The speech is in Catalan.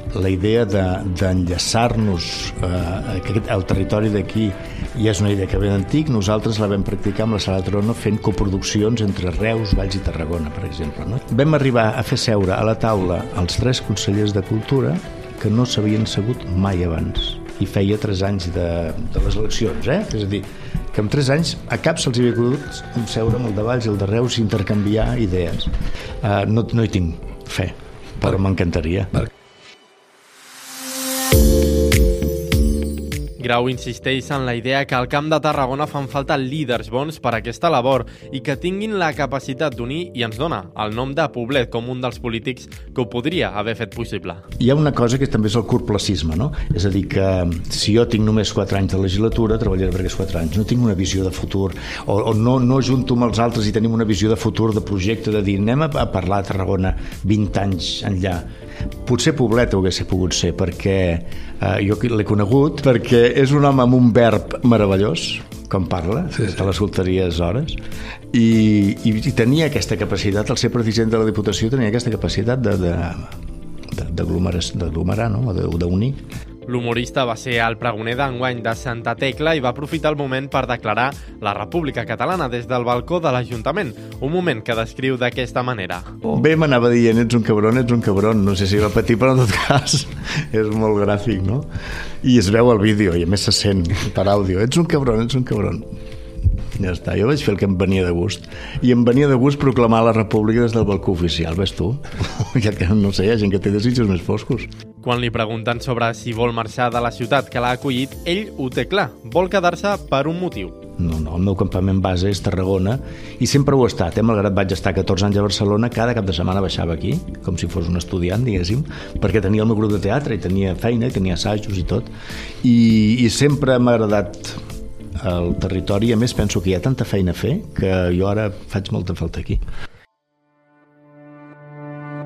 la idea d'enllaçar-nos de, eh, al territori d'aquí ja és una idea que ve d'antic. Nosaltres la vam practicar amb la Sala Trona fent coproduccions entre Reus, Valls i Tarragona, per exemple. No? Vam arribar a fer seure a la taula els tres consellers de Cultura que no s'havien segut mai abans i feia tres anys de, de les eleccions, eh? És a dir, que en tres anys a cap se'ls havia pogut seure amb el de Valls i el de Reus i intercanviar idees. Uh, no, no hi tinc fe, però m'encantaria. Per Grau insisteix en la idea que al Camp de Tarragona fan falta líders bons per a aquesta labor i que tinguin la capacitat d'unir i ens dona el nom de Poblet com un dels polítics que ho podria haver fet possible. Hi ha una cosa que també és el curtplacisme, no? És a dir, que si jo tinc només 4 anys de legislatura, treballaré per aquests 4 anys. No tinc una visió de futur, o, o no, no junto amb els altres i tenim una visió de futur, de projecte, de dir anem a parlar a Tarragona 20 anys enllà Potser Poblet ho hagués pogut ser, perquè eh, jo l'he conegut, perquè és un home amb un verb meravellós, com parla, sí, sí. a les últeries hores, i, i, i tenia aquesta capacitat, el ser president de la Diputació tenia aquesta capacitat de, de, d'aglomerar, no? d'unir. L'humorista va ser el pregoner d'enguany de Santa Tecla i va aprofitar el moment per declarar la República Catalana des del balcó de l'Ajuntament, un moment que descriu d'aquesta manera. Bé, m'anava dient, ets un cabron, ets un cabron. No sé si va patir, però en tot cas és molt gràfic, no? I es veu el vídeo, i a més se sent per àudio. Ets un cabron, ets un cabron. Ja està, jo vaig fer el que em venia de gust. I em venia de gust proclamar la república des del balcó oficial, ves tu? ja que, no sé, hi ha gent que té desitjos més foscos. Quan li pregunten sobre si vol marxar de la ciutat que l'ha acollit, ell ho té clar, vol quedar-se per un motiu. No, no, el meu campament base és Tarragona i sempre ho he estat, eh? malgrat vaig estar 14 anys a Barcelona, cada cap de setmana baixava aquí, com si fos un estudiant, diguéssim, perquè tenia el meu grup de teatre i tenia feina, i tenia assajos i tot, i, i sempre m'ha agradat el territori, a més penso que hi ha tanta feina a fer que jo ara faig molta falta aquí.